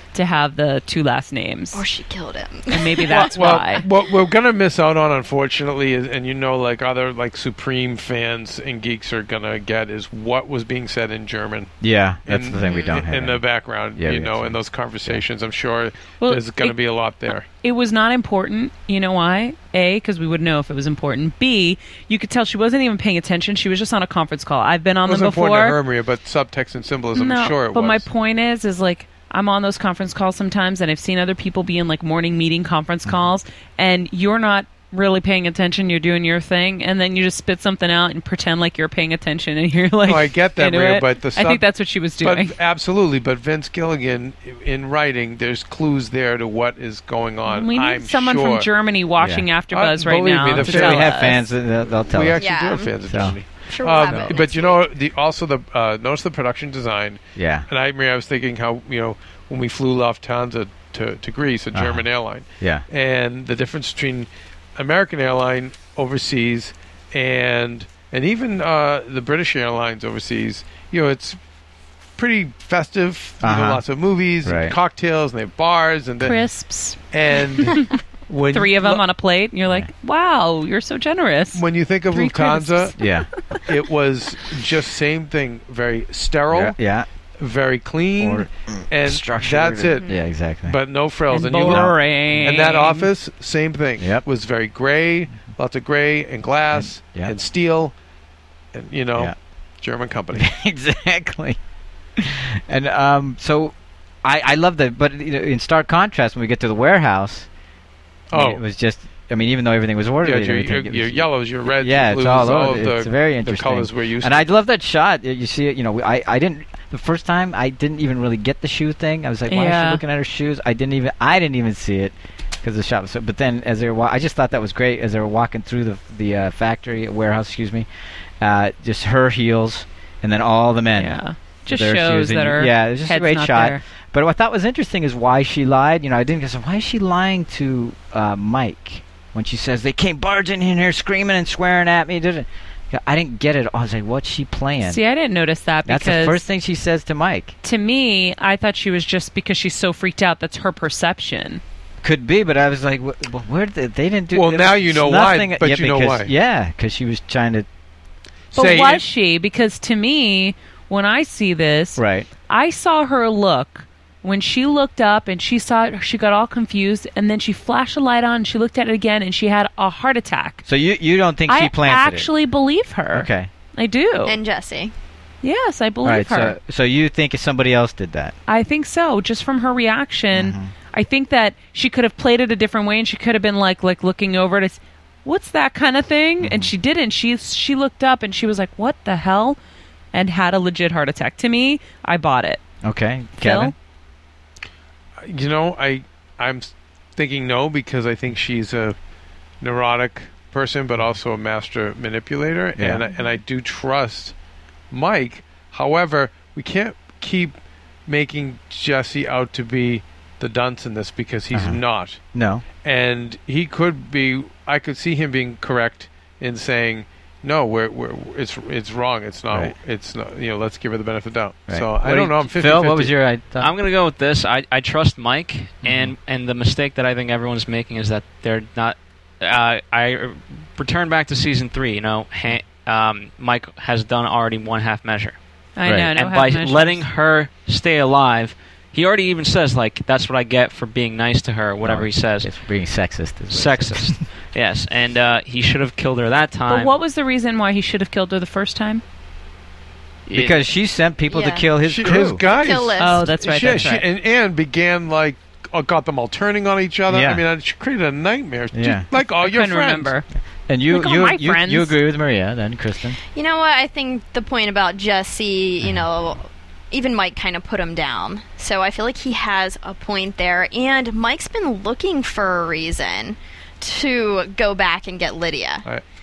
to have the two last names. Or she killed him. And maybe that's well, why. what we're going to miss out on, unfortunately, is, and you know, like other like Supreme fans and geeks are going to get is what was being said in German. Yeah, that's in, the thing we don't in, have. in the background. Yeah, we you have know, some. in those conversations, I'm sure Well, there's going to it- be a lot there. It was not important. You know why? A, because we would know if it was important. B, you could tell she wasn't even paying attention. She was just on a conference call. I've been on It was them um, important before. to her, Maria, but subtext and symbolism, I'm sure it but was. my point is, is like I'm on those conference calls sometimes, and I've seen other people be in like morning meeting Mm-hmm. conference calls, and you're not really paying attention. You're doing your thing, and then you just spit something out and pretend like you're paying attention, and you're like, No, I get that, into Maria, it. but the I sub- think that's what she was doing. But absolutely, but Vince Gilligan, i- in writing, there's clues there to what is going on. we need I'm someone sure. from Germany watching Yeah. after AfterBuzz Uh, right believe now. me, the to fact Sure, we tell have us. fans that they'll, they'll tell We us. actually do Yeah. have fans in So- Germany. Sure, we'll have Um, it next but you week. know, the, also the uh, notice the production design. Yeah, And I, Maria, I was thinking how you know when we flew Lufthansa to, to Greece, a Uh-huh. German airline. yeah, and the difference between American airline overseas and and even uh, the British airlines overseas, you know, it's pretty festive. You know, Uh-huh. lots of movies, Right. and cocktails, and they have bars and the, Crisps, and when three of them on a plate, and you're like, "Wow, you're so generous." when you think of Three Lufthansa, yeah, it was just same thing. Very sterile, yeah, yeah, very clean, Or- and structured. that's it. yeah, exactly. But no frills. and you look- boring. And that office, same thing. Yep. Was very gray, lots of gray and glass And- and, yeah. steel, and you know, Yeah. German company. exactly. And um, so I, I love that, but you know, in stark contrast, when we get to the warehouse, I mean, Oh, it was just. I mean, even though everything was yeah, orderly, and your, your, everything, it your was- yellows, your reds, yeah, your it's blues, all of over. the, it's very the interesting. colors we're used and to. I love that shot. You see it. You know, I, I didn't the first time. I didn't even really get the shoe thing. I was like, why is Yeah. she looking at her shoes? I didn't even. I didn't even see it because the shot was so. But then as they were, wa- I just thought that was great. As they were walking through the the uh, factory warehouse, excuse me, uh, just her heels, and then all the men. yeah, with just their shows shoes. And that you- are yeah, it's just a heads great not shot. there. But what I thought was interesting is why she lied. You know, I didn't guess why is she lying to uh, Mike when she says they came barging in here screaming and swearing at me. Didn't I didn't get it. I was like, what's she playing? See, I didn't notice that That's the because first thing she says to Mike. to me, I thought she was just because she's so freaked out. That's her perception. Could be, but I was like, wh- wh- where did they didn't do? Well, there now was you know why, nothing- but yeah, you know because- why. Yeah, because she was trying to. But Say was it- she? Because to me, when I see this, Right. I saw her look when she looked up and she saw she got all confused, and then she flashed a light on. And she looked at it again, and she had a heart attack. So you you don't think she I planted actually believe her. it? Okay. I do. And Jesse. Yes, I believe All right, her. so so you think somebody else did that? I think so. Just from her reaction, Mm-hmm. I think that she could have played it a different way, and she could have been like, like looking over it. It's, What's that kind of thing? Mm-hmm. And she didn't. She she looked up and she was like, "What the hell?" and had a legit heart attack. To me, I bought it. Okay, Kevin. You know, I I'm s- thinking no because I think she's a neurotic person, but also a master manipulator, Yeah. and I- and I do trust Mike. However, we can't keep making Jesse out to be the dunce in this because he's Uh-huh. not. No. and he could be. I could see him being correct in saying, "No, we're, we're it's it's wrong. It's not. Right. It's not. You know, let's give her the benefit of the doubt." Right. So What I do don't you- know. I'm 50 Phil, what was your? I uh, thought- I'm gonna go with this. I, I trust Mike, Mm-hmm. and and the mistake that I think everyone's making is that they're not. Uh, I uh, return back to season three. You know, ha- um, Mike has done already one half measure, I Right. know. no and half by measures. letting her stay alive, he already even says like that's what I get for being nice to her. Whatever No, he says, It's being sexist. Is what it says. sexist. yes, and uh, he should have killed her that time. But what was the reason why he should have killed her the first time? It- Because she sent people to Yeah. kill his she, crew. his guys? Kill list. Oh, that's right. she, that's she- right. and, and began like uh, got them all turning on each other. Yeah. I mean, I- she created a nightmare. Yeah. Just like I all your couldn't friends. remember. and you Look at you my you, friends. you agree with Maria then, Kristen? You know what? I think the point about Jesse, you Mm-hmm. know, even Mike kind of put him down. So I feel like he has a point there. And Mike's been looking for a reason to go back and get Lydia. Right.